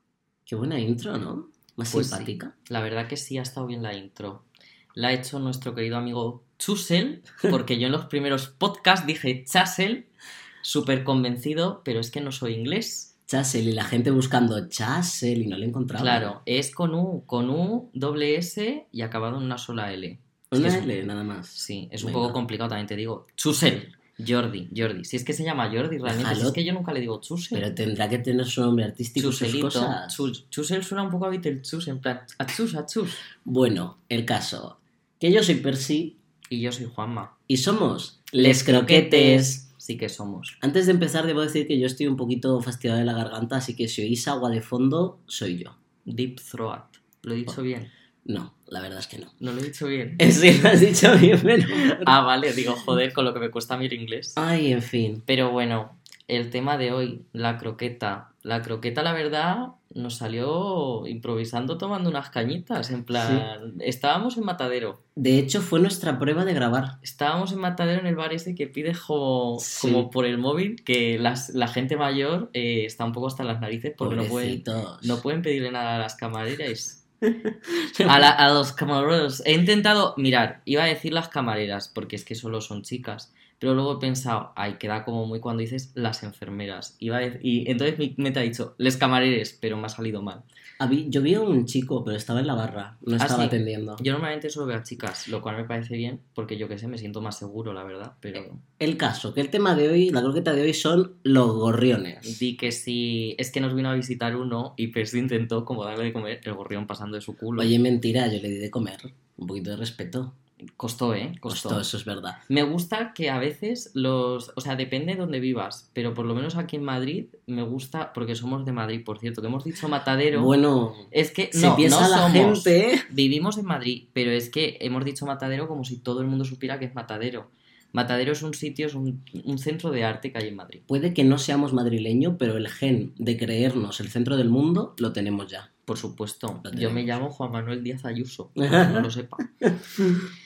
Qué buena intro, ¿no? Más Pues sí. simpática. La verdad que sí ha estado bien la intro. La ha hecho nuestro querido amigo Chusel, porque yo en los primeros podcasts dije Chasel, súper convencido, pero es que no soy inglés. Chassel y la gente buscando Chassel y no lo encontraba. Claro, es con U, con U, doble S y acabado en una sola L. Una Es- L nada más. Sí, es un Venga. poco complicado también, te digo. Chusel, Jordi, Jordi. Si es que se llama Jordi, realmente si Déjalo. es que yo nunca le digo Chusel. Pero tendrá que tener su nombre artístico y sus Chuselito, cosas. Chus- Chusel suena un poco a Beetlejuice, en plan, a Chus, a Chus. Bueno, el caso. Que yo soy Percy Y yo soy Juanma. y somos Les Croquetes. Sí que somos. Antes de empezar, debo decir que yo estoy un poquito fastidiado de la garganta, así que si oís agua de fondo, soy yo. Deep Throat. Lo he dicho bien. No, la verdad es que no. No lo he dicho bien. Sí, lo has dicho bien, pero... Ah, vale, digo, joder, con lo que me cuesta mi inglés. Ay, en fin. Pero bueno, el tema de hoy, la croqueta. La croqueta, la verdad, nos salió improvisando tomando unas cañitas. En plan, estábamos en Matadero. De hecho, fue nuestra prueba de grabar. Estábamos en Matadero en el bar ese que pide como, Sí. como por el móvil, que las- la gente mayor eh, está un poco hasta las narices porque no pueden, Pobrecitos. no pueden pedirle nada a las camareras. A, la- a los camareros. He intentado, mirar, iba a decir las camareras porque es que solo son chicas, pero luego he pensado, ay, queda como muy cuando dices las enfermeras. Iba a dec- y entonces mi mente ha dicho, les camareres, pero me ha salido mal. Habí- Yo vi a un chico, pero estaba en la barra. No Ah, estaba sí. atendiendo. Yo normalmente solo veo a chicas, lo cual me parece bien porque yo que sé, me siento más seguro, la verdad, pero... El caso, que el tema de hoy, la croqueta de hoy son los gorriones. Di que sí, es que nos vino a visitar uno y Percy intentó como darle de comer el gorrión pasando de su culo. Oye, mentira, yo le di de comer. Un poquito de respeto. costó, ¿eh? Costó. Costó, eso es verdad. Me gusta que a veces los, o sea, depende de dónde vivas, pero por lo menos aquí en Madrid me gusta porque somos de Madrid, por cierto, que hemos dicho matadero. Bueno, es que se no, piensa no la somos. gente. Vivimos en Madrid, pero es que hemos dicho matadero como si todo el mundo supiera que es matadero. Matadero es un sitio, es un, un centro de arte que hay en Madrid. Puede que no seamos madrileño, pero el gen de creernos el centro del mundo lo tenemos ya. Por supuesto. Lo Yo me tenemos. llamo Juan Manuel Díaz Ayuso, para que no lo sepa.